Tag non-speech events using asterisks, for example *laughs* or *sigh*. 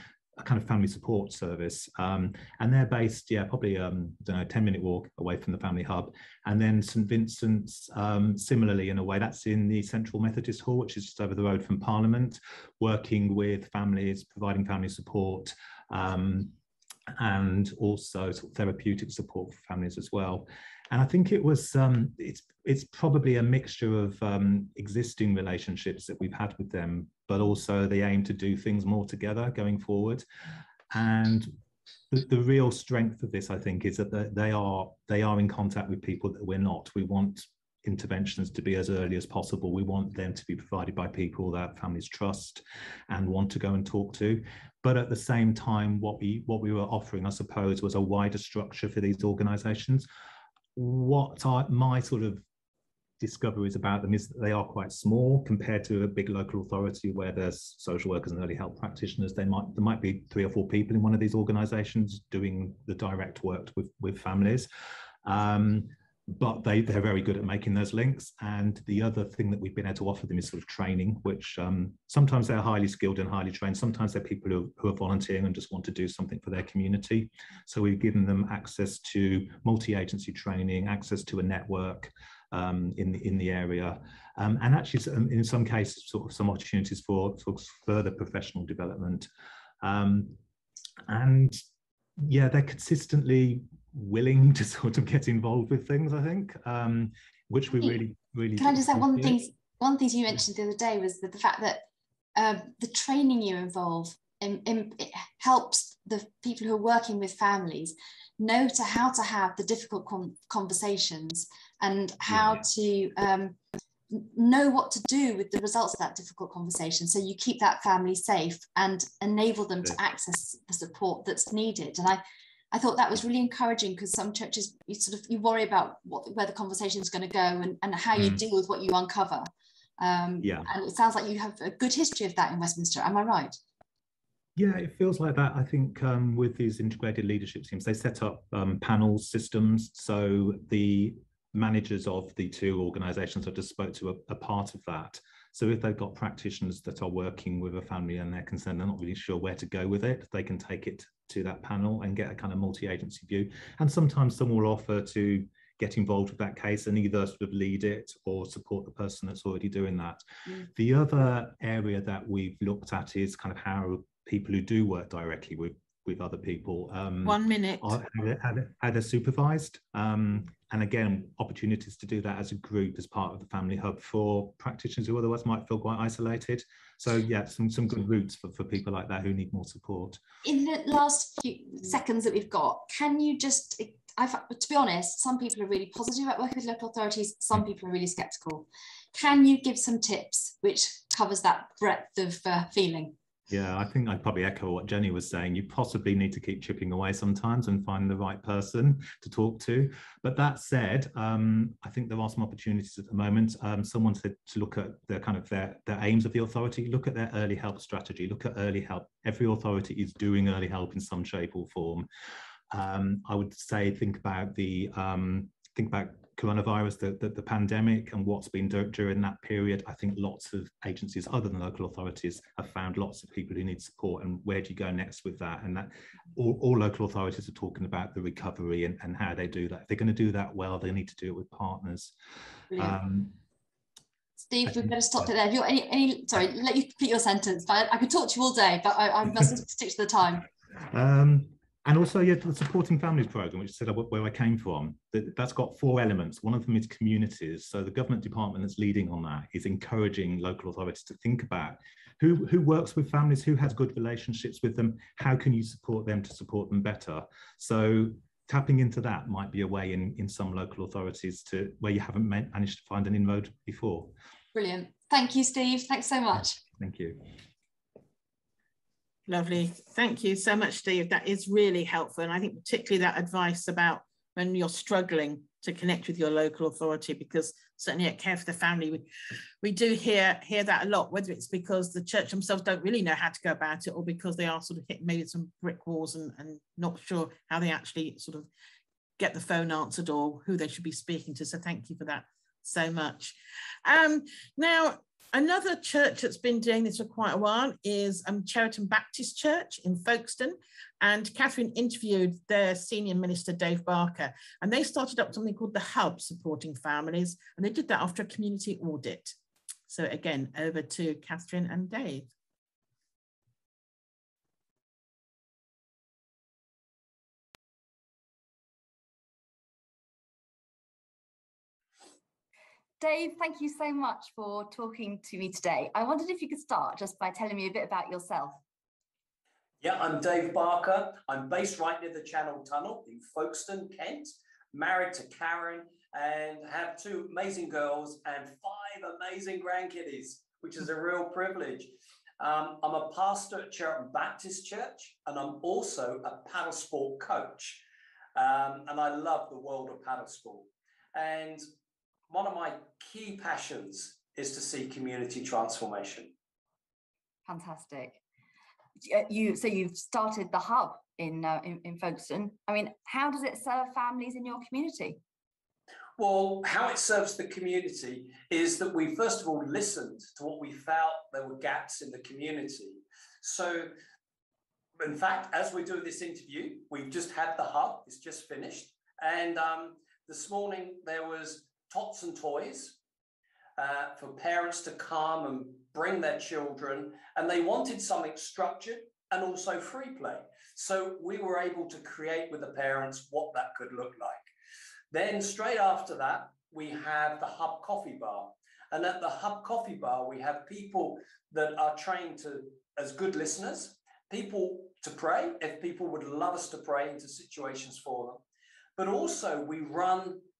a kind of family support service. Um, and they're based, yeah, probably, um, I don't know, 10 minute walk away from the family hub. And then St. Vincent's, um, similarly, in a way, that's in the Central Methodist Hall, which is just over the road from Parliament, working with families, providing family support. Um, and also sort of therapeutic support for families as well. And I think it was um, it's it's probably a mixture of um, existing relationships that we've had with them, but also the aim to do things more together going forward. And the, the real strength of this, I think, is that they are they are in contact with people that we're not. We want interventions to be as early as possible. We want them to be provided by people that families trust and want to go and talk to. But at the same time, what we what we were offering, I suppose, was a wider structure for these organisations what I, my sort of discoveries about them is that they are quite small compared to a big local authority where there's social workers and early help practitioners. They might there might be three or four people in one of these organisations doing the direct work with with families. Um, but they, they're very good at making those links. And the other thing that we've been able to offer them is sort of training, which um, sometimes they're highly skilled and highly trained. Sometimes they're people who, who are volunteering and just want to do something for their community. So we've given them access to multi-agency training, access to a network um, in, the, in the area. Um, and actually, in some cases, sort of some opportunities for, for further professional development. Um, and yeah, they're consistently willing to *laughs* sort of get involved with things, I think, um, which we really, really. Can I just say one thing? One thing you mentioned the other day was that the fact that uh, the training you involve in, in, helps the people who are working with families know to how to have the difficult conversations and how yeah. to um, know what to do with the results of that difficult conversation so you keep that family safe and enable them to access the support that's needed and i I thought that was really encouraging because some churches you sort of you worry about what where the conversation is going to go and, and how you mm. deal with what you uncover. Um, yeah. And it sounds like you have a good history of that in Westminster. Am I right? Yeah, it feels like that. I think um, with these integrated leadership teams, they set up um, panel systems. So the managers of the two organisations I just spoke to are, are part of that. So if they've got practitioners that are working with a family and they're concerned, they're not really sure where to go with it, they can take it to that panel and get a kind of multi-agency view. And sometimes someone will offer to get involved with that case and either sort of lead it or support the person that's already doing that. Mm. The other area that we've looked at is kind of how people who do work directly with with other people. Um, One minute. Are, are, are they supervised? Um, and again, opportunities to do that as a group as part of the family hub for practitioners who otherwise might feel quite isolated. So yeah, some, some good routes for, for people like that who need more support. In the last few seconds that we've got, can you just, I've, to be honest, some people are really positive about working with local authorities, some people are really sceptical. Can you give some tips which covers that breadth of uh, feeling? Yeah, I think I'd probably echo what Jenny was saying. You possibly need to keep chipping away sometimes and find the right person to talk to. But that said, um, I think there are some opportunities at the moment. Um, someone said to look at the kind of their, their aims of the authority, look at their early help strategy, look at early help. Every authority is doing early help in some shape or form. Um, I would say think about the um, think about coronavirus, the, the, the, pandemic, and what's been done during that period, I think lots of agencies other than local authorities have found lots of people who need support. And where do you go next with that? And that all, all local authorities are talking about the recovery and, and how they do that. If they're going to do that well, they need to do it with partners. Um, Steve, we better stop it there. Have you any, any, sorry, let you complete your sentence, but I, I could talk to you all day, but I, I must *laughs* stick to the time. Um, and also, yeah, the Supporting Families Programme, which is where I came from, that, that's got four elements. One of them is communities. So the government department that's leading on that is encouraging local authorities to think about who, who works with families, who has good relationships with them, how can you support them to support them better? So tapping into that might be a way in, in some local authorities to where you haven't managed to find an inroad before. Brilliant. Thank you, Steve. Thanks so much. Thank you. Lovely. Thank you so much, Steve. That is really helpful. And I think particularly that advice about when you're struggling to connect with your local authority because certainly at Care for the Family, we, we do hear hear that a lot, whether it's because the church themselves don't really know how to go about it or because they are sort of hit maybe some brick walls and, and not sure how they actually sort of get the phone answered or who they should be speaking to. So thank you for that so much. Um, now, another church that's been doing this for quite a while is um, Cheriton Baptist Church in Folkestone. And Catherine interviewed their senior minister, Dave Barker, and they started up something called the Hub Supporting Families. And they did that after a community audit. So again, over to Catherine and Dave. Dave, thank you so much for talking to me today. I wondered if you could start just by telling me a bit about yourself. Yeah, I'm Dave Barker. I'm based right near the Channel Tunnel in Folkestone, Kent, married to Karen, and have two amazing girls and five amazing grandkiddies, which is a real privilege. Um, I'm a pastor at Cheriton Baptist Church, and I'm also a paddle sport coach. Um, and I love the world of paddle sport. And one of my key passions is to see community transformation. Fantastic. Uh, you so you've started the hub in, uh, in in Folkestone. I mean, how does it serve families in your community? Well, how it serves the community is that we first of all listened to what we felt there were gaps in the community. So, in fact, as we're doing this interview, we've just had the hub; it's just finished, and um, this morning there was tots and toys uh, for parents to come and bring their children, and they wanted something structured and also free play. So we were able to create with the parents what that could look like. Then, straight after that, we have the Hub Coffee Bar. And at the Hub Coffee Bar, we have people that are trained to as good listeners, people to pray, if people would love us to pray into situations for them. But also, we run